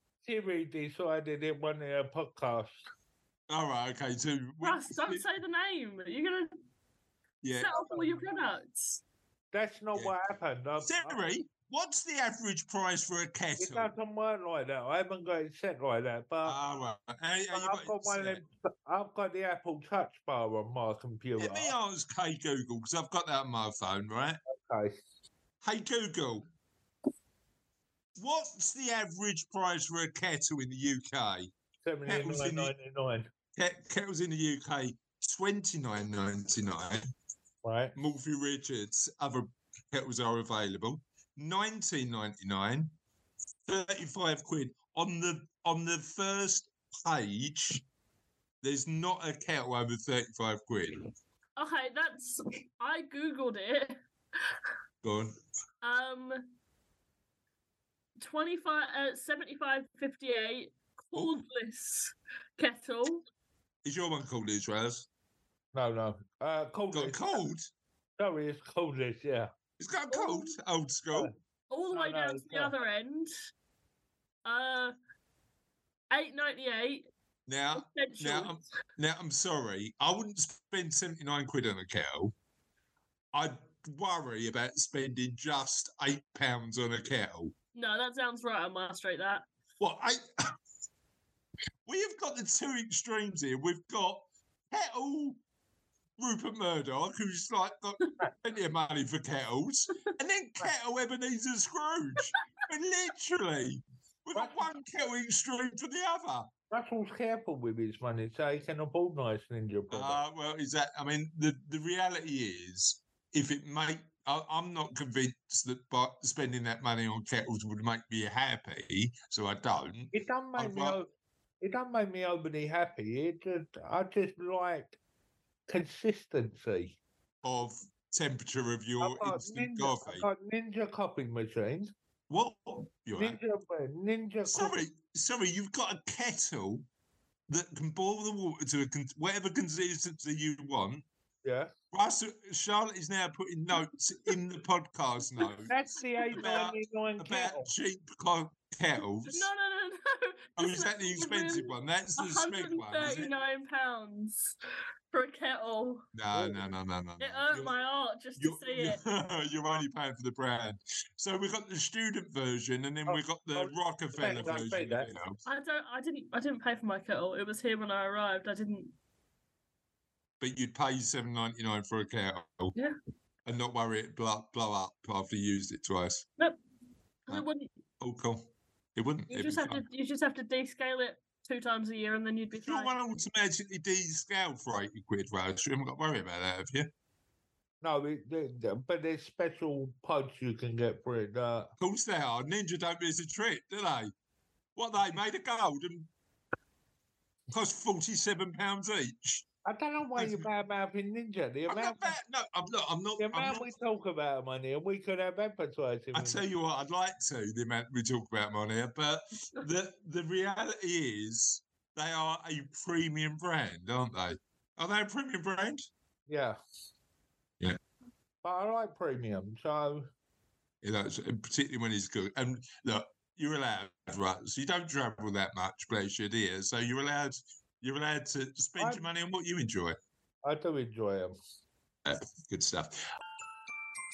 Siri decided it wanted a podcast. All right, okay. So, we- Russ, don't say the name. You're gonna yeah. set up all your products. That's not Yeah. what happened. I, I, Siri, what's the average price for a kettle? it doesn't work like that. I haven't got it set like that. But, Ah, right. How- how but I've got one of set? them, I've got the Apple Touch bar on my computer. Let me ask Hey Google, because I've got that on my phone, right? Okay. Hey Google, what's the average price for a kettle in the UK? Seventy Kettles in the- ninety nine. Ket- Kettles in the UK, twenty nine ninety nine. Right. Morphy Richards, other kettles are available. Nineteen ninety nine. 35 quid. On the on the first page, there's not a kettle over 35 quid. Okay, that's I googled it. Go on. Um, 25, uh, 75, 58, Oh. cordless kettle. Is your one called this, Raz? No, no. Uh, Got a cordless. cold? Sorry, it's cordless. Yeah. It's got a cold. Old school. all the way no, down to the not. other end. Uh, eight ninety eight. Now, now, I'm, now, I'm sorry. I wouldn't spend 79 quid on a kettle. I'd worry about spending just eight pounds on a kettle. no, that sounds right on my street. That Well, Eight? we have got the two extremes here. We've got kettle Rupert Murdoch, who's like got plenty of money for kettles, and then kettle Ebenezer Scrooge. and literally, we've got one kettle extreme to the other. That's Russell's careful with his money, so he can afford nice ninja products. Uh, well, is that? I mean, the the reality is, if it make, I, I'm not convinced that by spending that money on kettles would make me happy, so I don't. it don't make I'd me. ra- o- It don't make me overly happy. It just, I just like consistency. Of temperature of your I've instant ninja, coffee. I've got ninja coffee machine. What? You have? Ninja, uh, ninja. Sorry, coffee- sorry. You've got a kettle that can boil the water to a con- whatever consistency you want. Yeah. Russell, Charlotte is now putting notes in the podcast notes That's the eight About- ninety nine about kettle. cheap co- kettles. no, no, no, no. Oh, This is that the expensive one? That's the Smeg one, is it? 139 pounds for a kettle. No, no, no, no, no. It no. hurt my heart just to see it. you're, you're only paying for the brand. So we've got the student version, and then Oh, we've got the oh, Rockefeller I version. paid that. you know. I don't. I didn't. I didn't pay for my kettle. It was here when I arrived. I didn't. But you'd pay seven ninety nine for a kettle. Yeah. And not worry it blow, blow up after you used it twice. I Right. wouldn't. Oh, cool. It wouldn't. You just be have to. You just have to descale it two times a year, and then you'd be If you fine. want automatically descale for 80 quid, Rose, you haven't got to worry about that, have you? No, it, the- the- but there's special pods you can get for it. Uh, Of course they are. Ninja don't miss a trick, do they? What they made of gold and cost forty-seven pounds each. I don't know why That's- you bad mouthing ninja. The I'm amount, not bad. No, I'm not. I'm not. the amount not we talk about money, and we could have advertising. I tell you what, I'd like to the amount we talk about on here, but the the reality is they are a premium brand, aren't they? Are they a premium brand? yeah, Yeah. But I like premium, so You know, particularly when it's good. And look, you're allowed, right? So you don't travel that much, bless your dear. So you're allowed. You're allowed to spend your I'm- money on what you enjoy. I do enjoy them. Uh, good stuff.